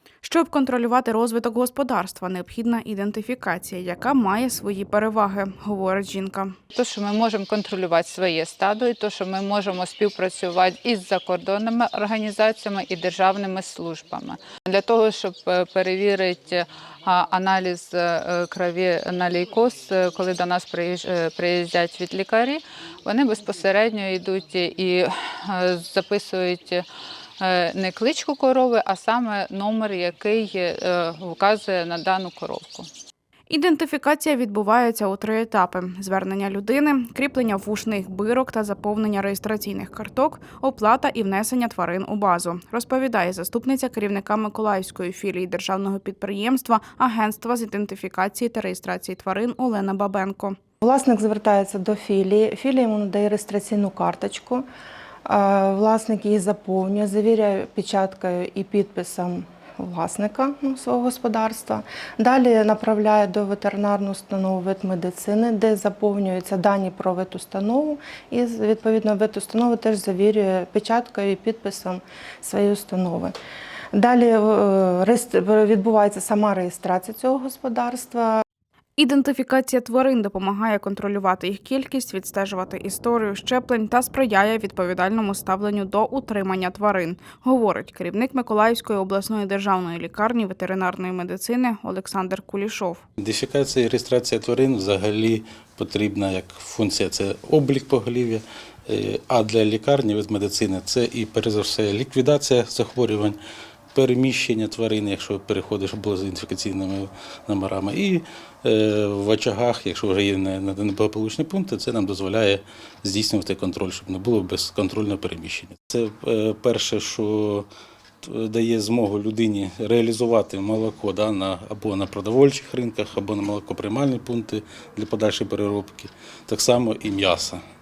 Щоб контролювати розвиток господарства, необхідна ідентифікація, яка має свої переваги, говорить жінка. То, що ми можемо контролювати своє стадо, і то, що ми можемо співпрацювати із закордонними організаціями і державними службами для того, щоб е, перевірити аналіз е, крові на лейкоз, е, коли до нас приїздять від лікарі, вони безпосередньо йдуть і записують. Е, Не кличку корови, а саме номер, який е, вказує на дану коровку. Ідентифікація відбувається у три етапи: звернення людини, кріплення вушних бирок та заповнення реєстраційних карток, оплата і внесення тварин у базу, розповідає заступниця керівника Миколаївської філії державного підприємства Агентства з ідентифікації та реєстрації тварин Олена Бабенко. Власник звертається до філії. Філія йому надає реєстраційну карточку. Власник її заповнює, завіряє печаткою і підписом власника ну, свого господарства. Далі направляє до ветеринарної установи ветмедицини, де заповнюються дані про ветустанову, і відповідно ветустанова теж завірює печаткою і підписом своєї установи. Далі е, відбувається сама реєстрація цього господарства. Ідентифікація тварин допомагає контролювати їх кількість, відстежувати історію щеплень та сприяє відповідальному ставленню до утримання тварин, говорить керівник Миколаївської обласної державної лікарні ветеринарної медицини Олександр Кулішов. Ідентифікація і реєстрація тварин взагалі потрібна як функція це облік поголів'я. е, А для лікарні від медицини це і перш за все ліквідація захворювань, переміщення тварин, якщо переходиш було з ідентифікаційними номерами, і е, в очагах, якщо вже є не- не- неблагополучні пункти, це нам дозволяє здійснювати контроль, щоб не було безконтрольного переміщення. Це е, перше, що дає змогу людині реалізувати молоко да, на, або на продовольчих ринках, або на молокоприймальні пункти для подальшої переробки, так само і м'яса.